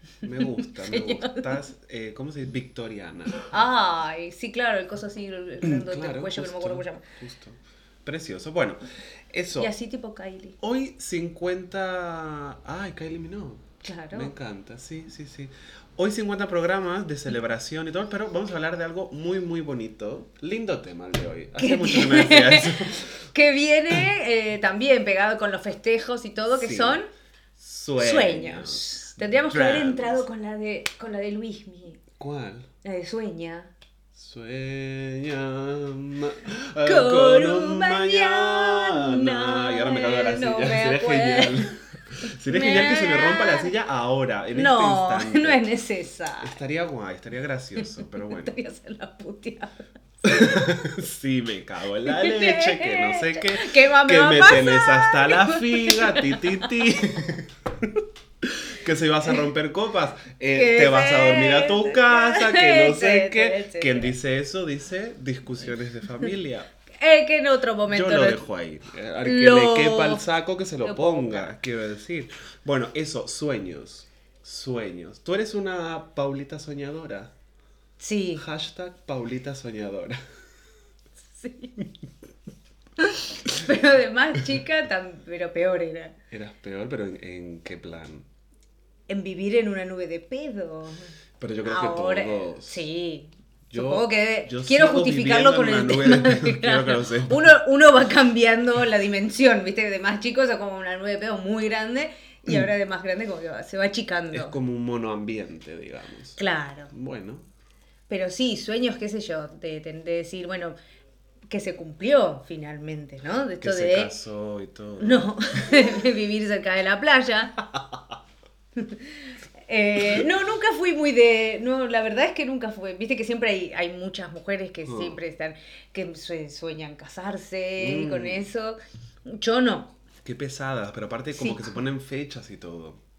Me gusta, me gusta. Eh, ¿cómo se dice? Victoriana. Ay, sí, claro, el coso así, el el Claro, cuello, que no me acuerdo cómo se llama. Justo. Precioso. Bueno, eso. Y así tipo Kylie. Hoy 50. Ay, Kylie Minogue. Claro. Me encanta, sí, sí, sí. Hoy 50 programas de celebración y todo, pero vamos a hablar de algo muy, muy bonito. Lindo tema el de hoy. Hace ¿Qué mucho que no decía eso. Que viene eh, también pegado con los festejos y todo, que Sí. son Sueños. sueños. Tendríamos que haber entrado con la de con la de Luismi, ¿Cuál? la de sueña. Sueña Con un mañana. Y ahora me cago de la No silla. me Sería genial. Sería genial que se me rompa la silla ahora, en no, este instante. no es necesario. Estaría guay, estaría gracioso, pero bueno. A hacer la puteada. Sí, me cago en la leche, que no sé qué. ¿Qué va- me que me tenés hasta la figa, ti, ti, ti. Que si vas a romper copas, eh, te vas a dormir a tu casa, que no sé qué. Quien dice eso dice discusiones de familia. Eh, que en otro momento Yo lo lo- dejo ahí. Eh, Al que Lo- le quepa el saco, que se lo, lo ponga, ponga. quiero decir. Bueno, eso, sueños. Sueños. Tú eres una Paulita soñadora. Sí, Hashtag Paulita soñadora. sí. Pero de más chica, tan, pero peor era. Eras peor, pero ¿en, en qué plan? En vivir en una nube de pedo. Pero yo creo Ahora, que todos. sí. Yo- Supongo que yo quiero justificarlo con el tema de de- que lo uno, uno va cambiando la dimensión, ¿viste? De más chicos a como una nube de pedo muy grande y ahora de más grande como que va- se va achicando. Es como un monoambiente, digamos. Claro. Bueno, Pero sí, sueños, qué sé yo, de, de- de decir, bueno, que se cumplió finalmente, ¿no? De que esto se de casó y todo. no vivir cerca de la playa. Eh, no, nunca fui muy de. No, la verdad es que nunca fui. Viste que siempre hay, hay muchas mujeres que Oh. siempre están. que sue- sueñan casarse y Mm. con eso. Yo no. Qué pesadas, pero aparte como Sí. que se ponen fechas y todo.